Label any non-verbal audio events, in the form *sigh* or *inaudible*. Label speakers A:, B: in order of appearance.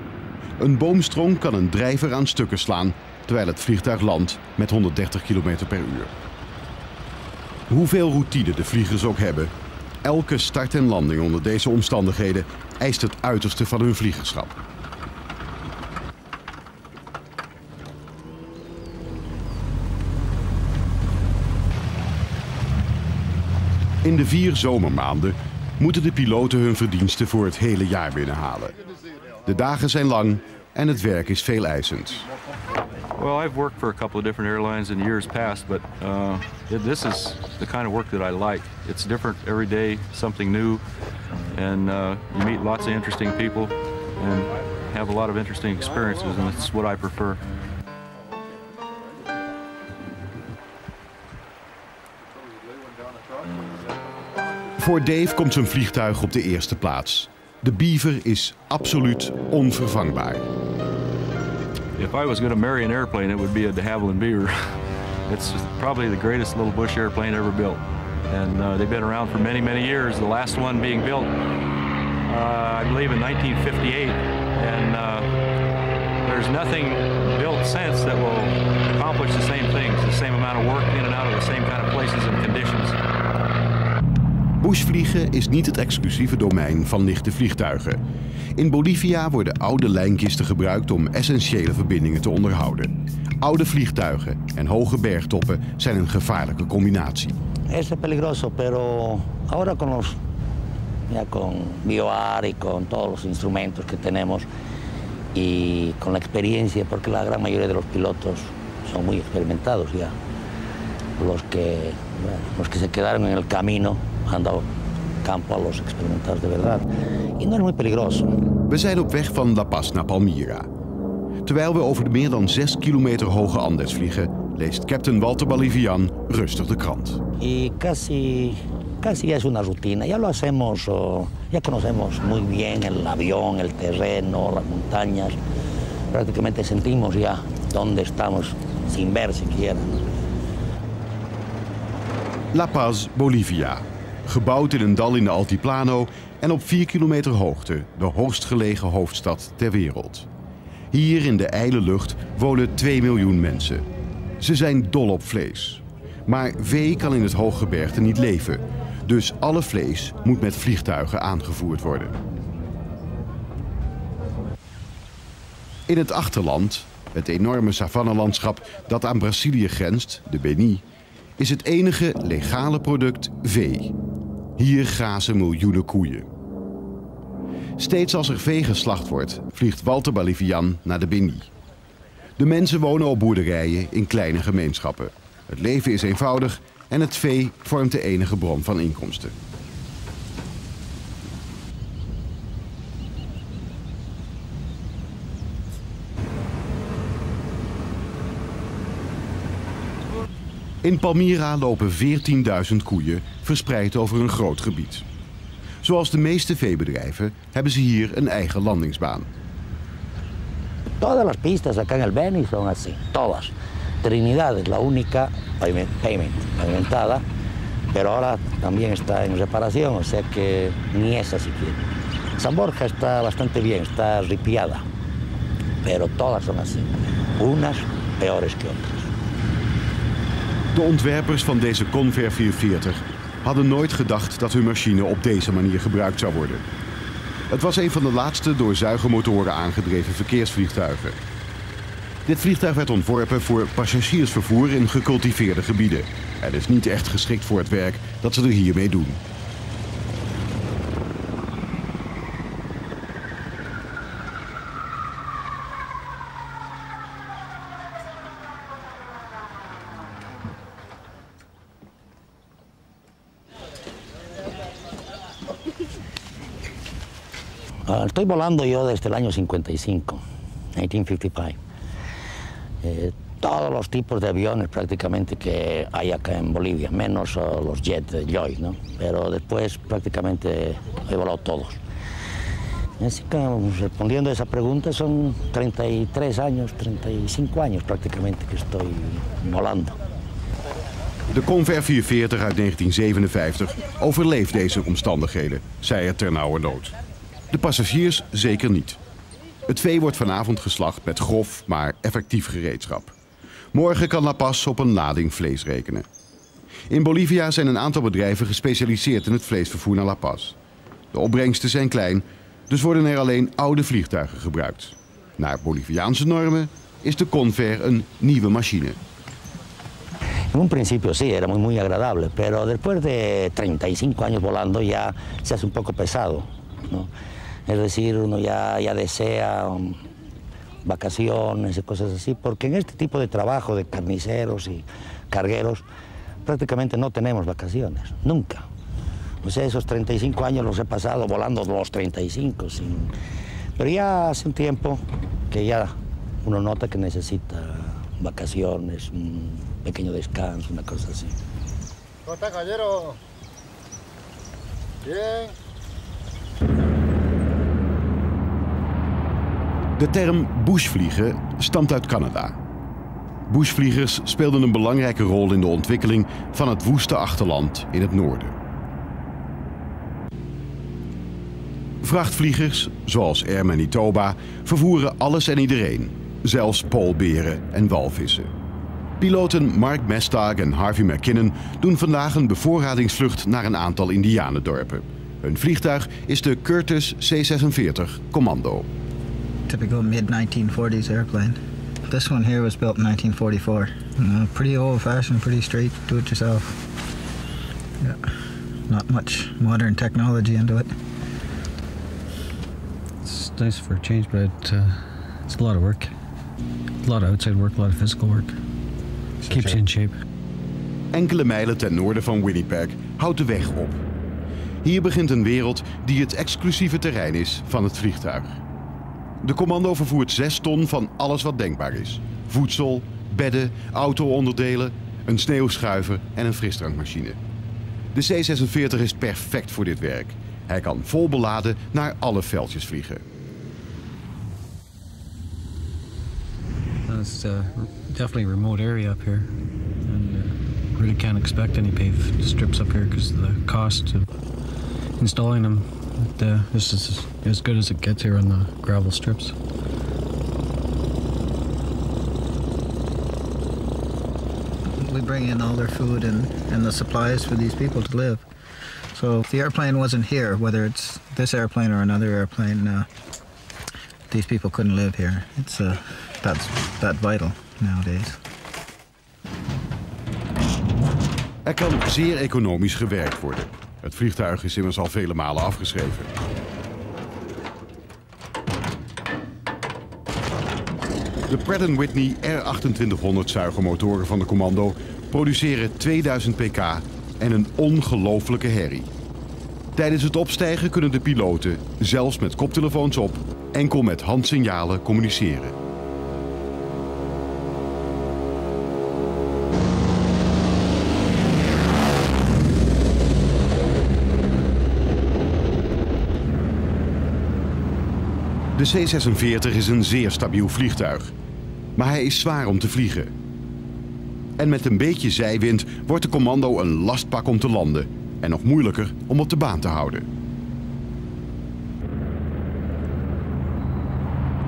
A: Een boomstrom kan een drijver aan stukken slaan terwijl het vliegtuig landt met 130 km per uur. Hoeveel routine de vliegers ook hebben, elke start en landing onder deze omstandigheden eist het uiterste van hun vliegerschap. In de vier zomermaanden moeten de piloten hun verdiensten voor het hele jaar binnenhalen. De dagen zijn lang en het werk is veel eisend.
B: Well, I've worked for a couple of different airlines in years past, but uh, this is the kind of work that I like. It's different every day, something new, and uh, you meet lots of interesting people and have a lot of interesting experiences, and it's what I prefer.
A: Voor Dave komt zijn vliegtuig op de eerste plaats. De Beaver is absoluut onvervangbaar.
B: If I was going to marry an airplane, it would be a de Havilland Beaver. *laughs* It's probably the greatest little Bush airplane ever built. And uh, they've been around for many, many years. The last one being built, uh, I believe, in 1958. And uh, there's nothing built since that will accomplish the same things, the same amount of work in and out of the same kind of places and conditions.
A: Bushvliegen is niet het exclusieve domein van lichte vliegtuigen. In Bolivia worden oude lijnkisten gebruikt om essentiële verbindingen te onderhouden. Oude vliegtuigen en hoge bergtoppen zijn een gevaarlijke combinatie.
C: Es peligroso, pero ahora con los ya con BioAR y con todos los instrumentos que tenemos y con la experiencia, porque la gran mayoría de los pilotos son muy experimentados ya. Los que, los que se quedaron en el camino han dado campo a los experimentados de verdad. Y no es muy peligroso.
A: We zijn op weg van La Paz naar Palmyra. Terwijl we over de meer dan 6 kilometer hoge Andes vliegen, leest captain Walter Balivian rustig de krant.
C: Y casi, casi ya es una rutina, ya lo hacemos, ya conocemos muy bien el avión, el terreno, las montañas. Prácticamente sentimos ya dónde estamos sin ver siquiera.
A: La Paz, Bolivia. Gebouwd in een dal in de Altiplano en op 4 kilometer hoogte, de hoogst gelegen hoofdstad ter wereld. Hier in de ijle lucht wonen 2 miljoen mensen. Ze zijn dol op vlees. Maar vee kan in het hooggebergte niet leven. Dus alle vlees moet met vliegtuigen aangevoerd worden. In het achterland, het enorme savannelandschap dat aan Brazilië grenst, de Beni, is het enige legale product vee. Hier grazen miljoenen koeien. Steeds als er vee geslacht wordt, vliegt Walter Balivian naar de Beni. De mensen wonen op boerderijen in kleine gemeenschappen. Het leven is eenvoudig en het vee vormt de enige bron van inkomsten. In Palmyra lopen 14.000 koeien verspreid over een groot gebied. Zoals de meeste veebedrijven hebben ze hier een eigen landingsbaan.
C: Todas las pistas acá en el Beni son así, todas. Trinidad es la única paviment- paviment- pavimentada, pero ahora también está en reparación, o sea que ni esa siquiera. San Borja está bastante bien, está ripiada, pero todas son así, unas peores que otras.
A: De ontwerpers van deze Convair 440 hadden nooit gedacht dat hun machine op deze manier gebruikt zou worden. Het was een van de laatste door zuigermotoren aangedreven verkeersvliegtuigen. Dit vliegtuig werd ontworpen voor passagiersvervoer in gecultiveerde gebieden. Het is niet echt geschikt voor het werk dat ze er hiermee doen.
C: Estoy volando yo desde el año 55, 1955. Eh, todos los tipos de aviones prácticamente que hay acá en Bolivia, menos ah, los jets de Joy, ¿no? Pero después prácticamente he volado todos. Así que respondiendo a esa pregunta son 33 años, 35 años prácticamente que estoy volando.
A: De Convair 440 uit 1957 overleeft deze omstandigheden, zei het ternauwernood. De passagiers zeker niet. Het vee wordt vanavond geslacht met grof, maar effectief gereedschap. Morgen kan La Paz op een lading vlees rekenen. In Bolivia zijn een aantal bedrijven gespecialiseerd in het vleesvervoer naar La Paz. De opbrengsten zijn klein, dus worden er alleen oude vliegtuigen gebruikt. Naar Boliviaanse normen is de Convair een nieuwe machine.
C: Un principio sí, era muy, muy agradable, después de 35 años volando ya se hace un poco pesado. ¿no? Es decir, uno ya, ya desea um, vacaciones y cosas así, porque en este tipo de trabajo de carniceros y cargueros prácticamente no tenemos vacaciones, nunca. O sea, esos 35 años los he pasado volando los 35, sin... pero ya hace un tiempo que ya uno nota que necesita vacaciones, un pequeño descanso, una cosa así.
D: ¿Cómo está, caballero? Bien.
A: De term bushvliegen stamt uit Canada. Bushvliegers speelden een belangrijke rol in de ontwikkeling van het woeste achterland in het noorden. Vrachtvliegers, zoals Air Manitoba, vervoeren alles en iedereen. zelfs poolberen en walvissen. Piloten Mark Mestag en Harvey McKinnon doen vandaag een bevoorradingsvlucht naar een aantal indianendorpen. Hun vliegtuig is de Curtiss C-46 Commando.
E: Typical mid-1940s airplane. This one here was built in 1944. Uh, pretty old-fashioned, pretty straight, do-it-yourself. Yeah, not much modern technology into it.
F: It's nice for a change, but it, uh, it's a lot of work. A lot of outside work, a lot of physical work. Keeps you in shape.
A: Enkele mijlen ten noorden van Winnipeg houdt de weg op. Hier begint een wereld die het exclusieve terrein is van het vliegtuig. De commando vervoert 6 ton van alles wat denkbaar is. Voedsel, bedden, auto-onderdelen, een sneeuwschuiver en een frisdrankmachine. De C-46 is perfect voor dit werk. Hij kan vol beladen naar alle veldjes vliegen.
F: Uh, It's uh, definitely a remote area up here, and uh, really can't expect any paved strips up here because of the cost of installing them. But, uh, this is as good as it gets here on the gravel strips.
E: We bring in all their food and, and the supplies for these people to live. So if the airplane wasn't here, whether it's this airplane or another airplane, uh, these people couldn't live here. It's uh, that's that vital nowadays.
A: Er kan zeer economisch gewerkt worden. Het vliegtuig is immers al vele malen afgeschreven. De Pratt Whitney R2800 zuigermotoren van de commando produceren 2000 pk en een ongelofelijke herrie. Tijdens het opstijgen kunnen de piloten, zelfs met koptelefoons op, enkel met handsignalen communiceren. De C-46 is een zeer stabiel vliegtuig, maar hij is zwaar om te vliegen. En met een beetje zijwind wordt de commando een lastpak om te landen en nog moeilijker om op de baan te houden.